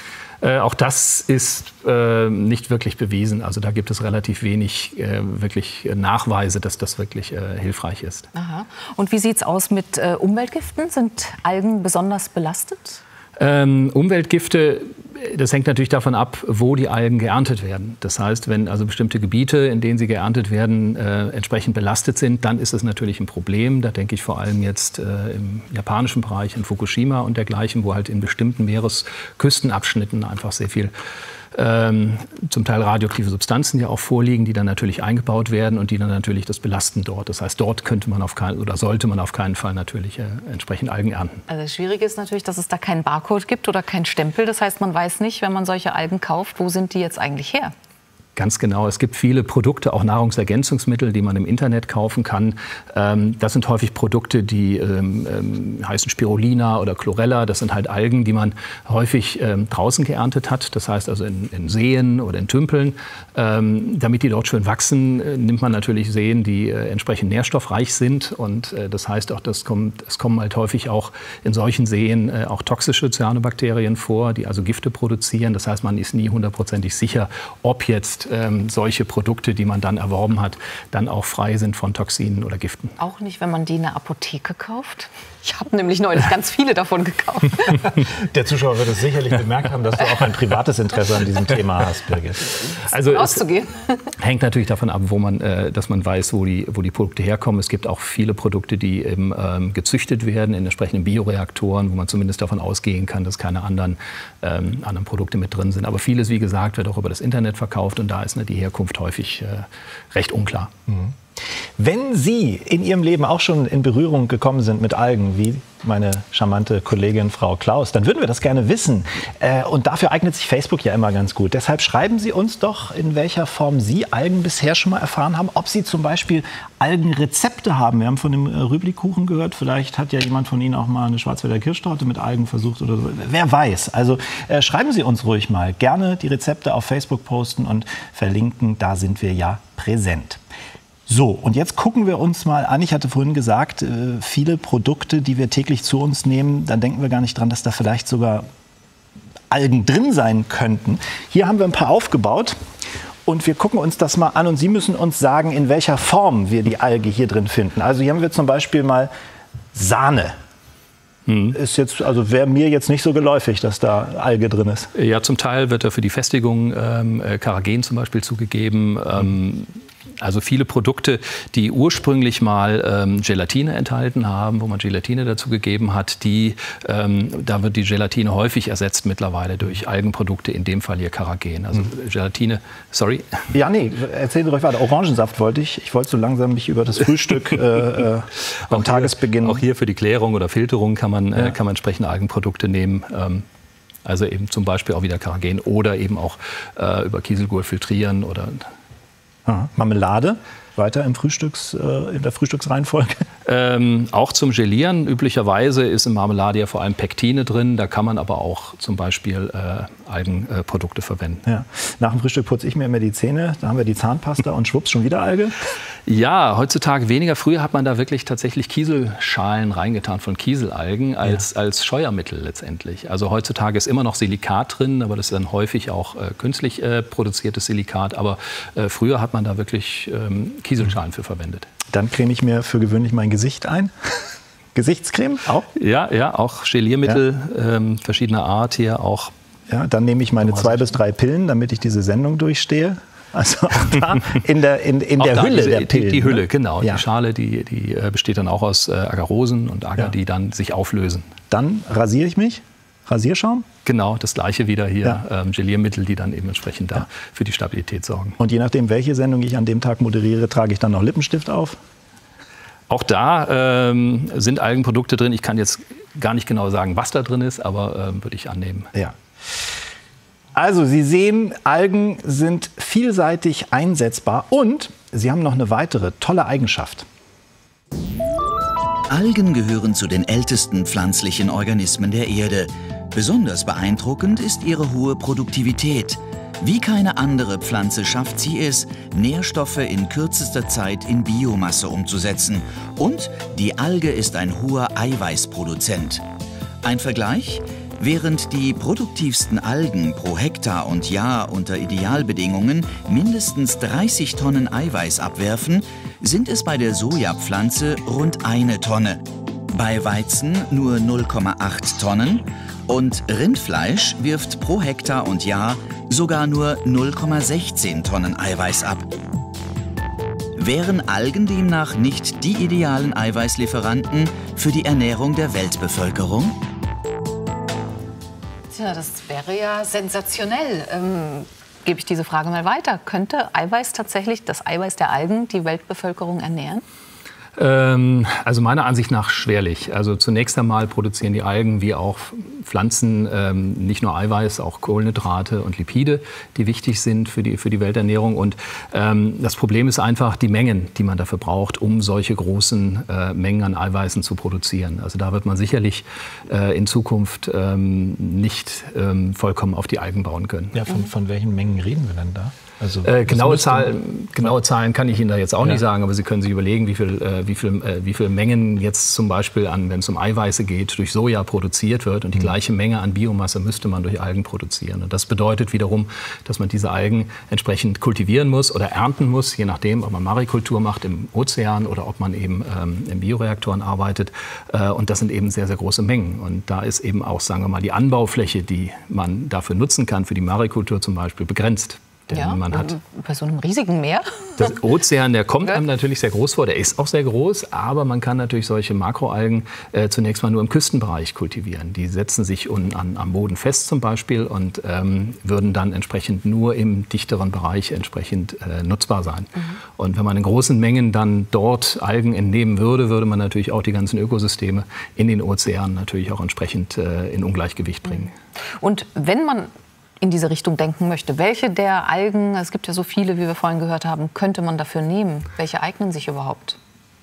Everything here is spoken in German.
Äh, auch das ist äh, nicht wirklich bewiesen. Also da gibt es relativ wenig äh, wirklich Nachweise, dass das wirklich äh, hilfreich ist. Aha. Und wie sieht es aus mit äh, Umweltgiften? Sind Algen besonders belastet? Ähm, Umweltgifte, das hängt natürlich davon ab, wo die Algen geerntet werden. Das heißt, wenn also bestimmte Gebiete, in denen sie geerntet werden, äh, entsprechend belastet sind, dann ist es natürlich ein Problem. Da denke ich vor allem jetzt äh, im japanischen Bereich, in Fukushima und dergleichen, wo halt in bestimmten Meeresküstenabschnitten einfach sehr viel ähm, zum Teil radioaktive Substanzen ja auch vorliegen, die dann natürlich eingebaut werden und die dann natürlich das belasten dort. Das heißt, dort könnte man auf keinen oder sollte man auf keinen Fall natürlich äh, entsprechend Algen ernten. Also das Schwierige ist natürlich, dass es da keinen Barcode gibt oder keinen Stempel. Das heißt, man weiß nicht, wenn man solche Algen kauft, wo sind die jetzt eigentlich her? Ganz genau. Es gibt viele Produkte, auch Nahrungsergänzungsmittel, die man im Internet kaufen kann. Ähm, das sind häufig Produkte, die ähm, ähm, heißen Spirulina oder Chlorella. Das sind halt Algen, die man häufig draußen geerntet hat. Das heißt also in, Seen oder in Tümpeln. damit die dort schön wachsen, äh, nimmt man natürlich Seen, die äh, entsprechend nährstoffreich sind. Und äh, das heißt auch, das kommt, es kommen halt häufig auch in solchen Seen auch toxische Cyanobakterien vor, die also Gifte produzieren. Das heißt, man ist nie hundertprozentig sicher, ob jetzt ähm, solche Produkte, die man dann erworben hat, dann auch frei sind von Toxinen oder Giften. Auch nicht, wenn man die in der Apotheke kauft? Ich habe nämlich neulich ganz viele davon gekauft. der Zuschauer wird es sicherlich bemerkt haben, dass du auch ein privates Interesse an diesem Thema hast, Birgit. Also es hängt natürlich davon ab, wo man, äh, dass man weiß, wo die, wo die Produkte herkommen. Es gibt auch viele Produkte, die eben, ähm, gezüchtet werden in entsprechenden Bioreaktoren, wo man zumindest davon ausgehen kann, dass keine anderen, ähm, anderen Produkte mit drin sind. Aber vieles, wie gesagt, wird auch über das Internet verkauft und da ist ne, die Herkunft häufig äh, recht unklar. Mhm. Wenn Sie in Ihrem Leben auch schon in Berührung gekommen sind mit Algen, wie meine charmante Kollegin Frau Klaus, dann würden wir das gerne wissen. Äh, und dafür eignet sich Facebook ja immer ganz gut. Deshalb schreiben Sie uns doch, in welcher Form Sie Algen bisher schon mal erfahren haben. Ob Sie zum Beispiel Algenrezepte haben. Wir haben von dem äh, Rüblikuchen gehört. Vielleicht hat ja jemand von Ihnen auch mal eine Schwarzwälder Kirschtorte mit Algen versucht oder so. Wer weiß. Also äh, schreiben Sie uns ruhig mal. Gerne die Rezepte auf Facebook posten und verlinken. Da sind wir ja präsent. So, und jetzt gucken wir uns mal an. Ich hatte vorhin gesagt, äh, viele Produkte, die wir täglich zu uns nehmen, dann denken wir gar nicht dran, dass da vielleicht sogar Algen drin sein könnten. Hier haben wir ein paar aufgebaut und wir gucken uns das mal an und Sie müssen uns sagen, in welcher Form wir die Alge hier drin finden. Also hier haben wir zum Beispiel mal Sahne. Hm. Ist jetzt, also wäre mir jetzt nicht so geläufig, dass da Alge drin ist. Ja, zum Teil wird da für die Festigung ähm, äh, Karagen zum Beispiel zugegeben. Ähm, also viele Produkte, die ursprünglich mal ähm, Gelatine enthalten haben, wo man Gelatine dazu gegeben hat, die, ähm, da wird die Gelatine häufig ersetzt mittlerweile durch Algenprodukte, in dem Fall hier Karagen. Also mhm. Gelatine, sorry. Ja, nee, erzählen Sie ruhig weiter. Orangensaft wollte ich. Ich wollte so langsam mich über das Frühstück äh, äh, beim auch Tagesbeginn. Hier, auch hier für die Klärung oder Filterung kann man, äh, ja. äh, kann man entsprechende Algenprodukte nehmen. Ähm, also eben zum Beispiel auch wieder Karagen oder eben auch äh, über Kieselgur filtrieren oder. Marmelade weiter im Frühstücks, äh, in der Frühstücksreihenfolge? Ähm, auch zum Gelieren. Üblicherweise ist in Marmelade ja vor allem Pektine drin. Da kann man aber auch zum Beispiel äh, Algenprodukte verwenden. Ja. Nach dem Frühstück putze ich mir immer die Zähne. Da haben wir die Zahnpasta und schwupps schon wieder Alge. Ja, heutzutage weniger. Früher hat man da wirklich tatsächlich Kieselschalen reingetan von Kieselalgen als, ja. als Scheuermittel letztendlich. Also heutzutage ist immer noch Silikat drin, aber das ist dann häufig auch äh, künstlich äh, produziertes Silikat. Aber äh, früher hat man da wirklich ähm, Kieselschalen für verwendet. Dann creme ich mir für gewöhnlich mein Gesicht ein. Gesichtscreme auch? Ja, ja, auch Geliermittel ja. ähm, verschiedener Art hier auch. Ja, dann nehme ich meine zwei bis drei Pillen, damit ich diese Sendung durchstehe. Also auch da in der, in, in der Hülle diese, der Pillen. Die, die Hülle, ne? genau. Ja. Die Schale, die, die äh, besteht dann auch aus äh, Agarosen und Agar, ja. die dann sich auflösen. Dann rasiere ich mich. Rasierschaum? Genau, das gleiche wieder hier. Ja. Ähm, Geliermittel, die dann eben entsprechend da ja. für die Stabilität sorgen. Und je nachdem, welche Sendung ich an dem Tag moderiere, trage ich dann noch Lippenstift auf? Auch da ähm, sind Algenprodukte drin. Ich kann jetzt gar nicht genau sagen, was da drin ist, aber ähm, würde ich annehmen. Ja. Also, Sie sehen, Algen sind vielseitig einsetzbar und sie haben noch eine weitere tolle Eigenschaft. Algen gehören zu den ältesten pflanzlichen Organismen der Erde. Besonders beeindruckend ist ihre hohe Produktivität. Wie keine andere Pflanze schafft sie es, Nährstoffe in kürzester Zeit in Biomasse umzusetzen. Und die Alge ist ein hoher Eiweißproduzent. Ein Vergleich? Während die produktivsten Algen pro Hektar und Jahr unter Idealbedingungen mindestens 30 Tonnen Eiweiß abwerfen, sind es bei der Sojapflanze rund eine Tonne. Bei Weizen nur 0,8 Tonnen und Rindfleisch wirft pro Hektar und Jahr sogar nur 0,16 Tonnen Eiweiß ab. Wären Algen demnach nicht die idealen Eiweißlieferanten für die Ernährung der Weltbevölkerung? Tja, das wäre ja sensationell. Ähm, gebe ich diese Frage mal weiter. Könnte Eiweiß tatsächlich, das Eiweiß der Algen, die Weltbevölkerung ernähren? Ähm, also meiner Ansicht nach schwerlich. Also zunächst einmal produzieren die Algen wie auch Pflanzen ähm, nicht nur Eiweiß, auch Kohlenhydrate und Lipide, die wichtig sind für die, für die Welternährung. Und ähm, das Problem ist einfach die Mengen, die man dafür braucht, um solche großen äh, Mengen an Eiweißen zu produzieren. Also da wird man sicherlich äh, in Zukunft nicht vollkommen auf die Algen bauen können. Ja, von, von welchen Mengen reden wir denn da? Also, äh, genaue, Zahlen, genaue Zahlen kann ich Ihnen da jetzt auch ja. nicht sagen, aber Sie können sich überlegen, wie viel, äh, wie, viel, äh, wie viel Mengen jetzt zum Beispiel an, wenn es um Eiweiße geht, durch Soja produziert wird. Und die mhm. gleiche Menge an Biomasse müsste man durch Algen produzieren. Und das bedeutet wiederum, dass man diese Algen entsprechend kultivieren muss oder ernten muss, je nachdem, ob man Marikultur macht im Ozean oder ob man eben ähm, in Bioreaktoren arbeitet. Äh, und das sind eben sehr, sehr große Mengen. Und da ist eben auch, sagen wir mal, die Anbaufläche, die man dafür nutzen kann, für die Marikultur zum Beispiel, begrenzt. Denn ja, man hat bei so einem riesigen Meer. Der Ozean, der kommt einem natürlich sehr groß vor, der ist auch sehr groß, aber man kann natürlich solche Makroalgen äh, zunächst mal nur im Küstenbereich kultivieren. Die setzen sich un, an, am Boden fest zum Beispiel und ähm, würden dann entsprechend nur im dichteren Bereich entsprechend äh, nutzbar sein. Mhm. Und wenn man in großen Mengen dann dort Algen entnehmen würde, würde man natürlich auch die ganzen Ökosysteme in den Ozeanen natürlich auch entsprechend äh, in Ungleichgewicht bringen. Und wenn man in diese Richtung denken möchte. Welche der Algen, es gibt ja so viele, wie wir vorhin gehört haben, könnte man dafür nehmen? Welche eignen sich überhaupt?